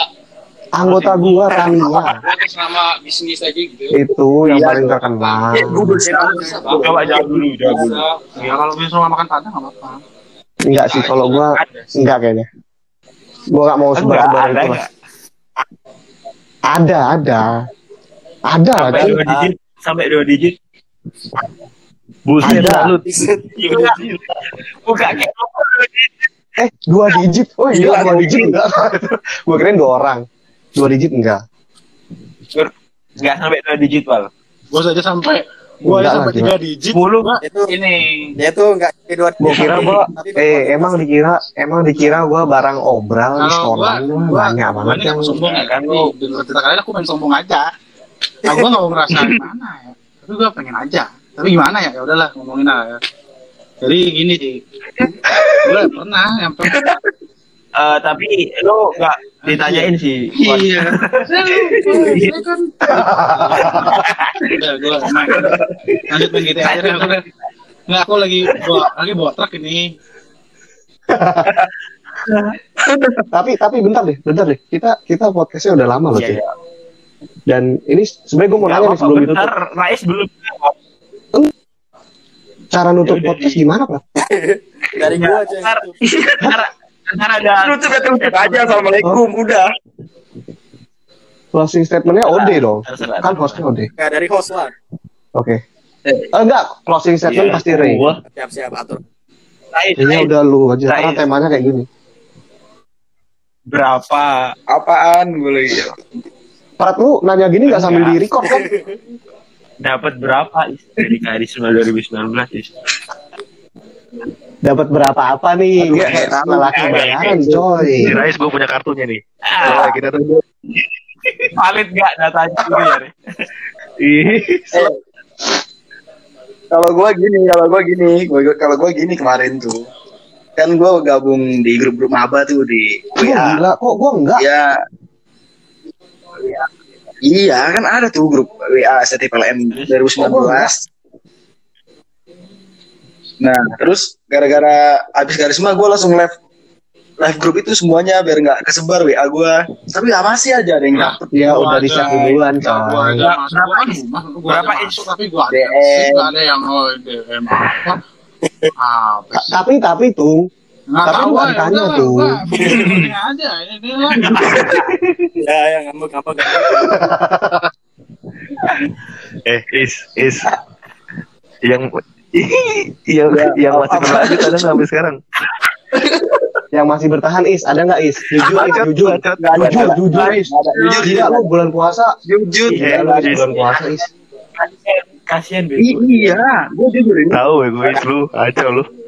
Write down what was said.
Anggota gua nama bisnis aja gitu. Itu yang paling terkenal. Gue berusaha. Coba jawab dulu, jawab dulu. Ya kalau misalnya makan padang nggak apa-apa. Enggak sih kalau gua enggak kayaknya. Gua nggak mau sebar-sebar ada itu. Ada, ada. Ada lah, Sampai cuy. dua digit, sampai dua digit. Buset Ada. lah lu. Buka? Eh, dua digit. Oh iya, dua digit enggak. gua kirain dua orang. Dua digit enggak. Nggak sampai dua digit, Pal. Gue saja sampai gue Enggak aja sampai tiga digit. Sepuluh Itu ini. dia tuh nggak jadi dua. Gua kira gua eh emang dikira emang dikira gua barang obral di sekolah gua, gua, banyak gua banget ini yang sombong ya kan. Nih, di cerita kalian aku pengen sombong aja. Nah, gue nggak mau ngerasain mana ya. Tapi gue pengen aja. Tapi gimana ya? Ya udahlah ngomongin aja. Jadi gini sih. Gue pernah yang pernah. Eh, tapi lo nggak ditanyain sih. Iya. Saya kan. Udah, gue lanjut main GTA aja. Aku. Nggak, aku lagi bawa, lagi bawa truk ini. tapi tapi bentar deh, bentar deh. Kita kita podcastnya udah lama loh, Iya, iya. Dan ini sebenarnya gue mau nanya nih sebelum itu Rais belum. cara nutup Ya udah, podcast gimana, Pak? dari gua aja. Ntar, ntar ada. Nutup ya tutup aja. Assalamualaikum. Udah. Closing statementnya OD dong. Terserah. Kan hostnya OD. Nggak dari host lah. Oke. Eh, enggak, closing statement Iya. pasti Ray. Siap-siap atur. Rais, Ini udah lu aja karena Rais. temanya kayak gini. berapa? Apaan gue lagi? Prat lu nanya gini nggak sambil di record kan? Dapat berapa Is? dari karisma 2019 Is? Dapat berapa apa nih? Gue kayak lelaki bayaran, coy. si Rais gue punya kartunya nih. Ah, Nah, kita tuh valid nggak datanya ya? Ih, Kalau gue gini, kalau gue gini, gua, kalau gue gini kemarin tuh, kan gue gabung di grup-grup maba tuh di Lu WA. gila, kok gua enggak? Ya, iya. Kan ada tuh grup WA STPLM 2019. Nah, terus gara-gara abis karisma gue langsung live live grup itu semuanya biar nggak kesebar WA gue. Tapi nggak masih aja ada yang dapet. Ya Gua udah di ada- set duluan, Gua masuk, gua kan gua Berapa aja inch? masuk, tapi gua ada. Ada yang oh DM apa. Apa Ta- Tapi tapi tuh Nggak Tapi tahu nggak ah, udah lah, tuh. gua begini aja ini lah. Ya, yang ngambek apa eh is is yang yang yang masih berlanjut ada nggak sampai sekarang? yang masih bertahan is ada nggak is? Jujur is, jujur, bacot. jujur, jujur is. Jujur, lu bulan puasa. Jujur. Iya, lu bulan puasa is. Kasian, bego. iya, gue jujur ini. Tahu ya gue is lu, aja lu.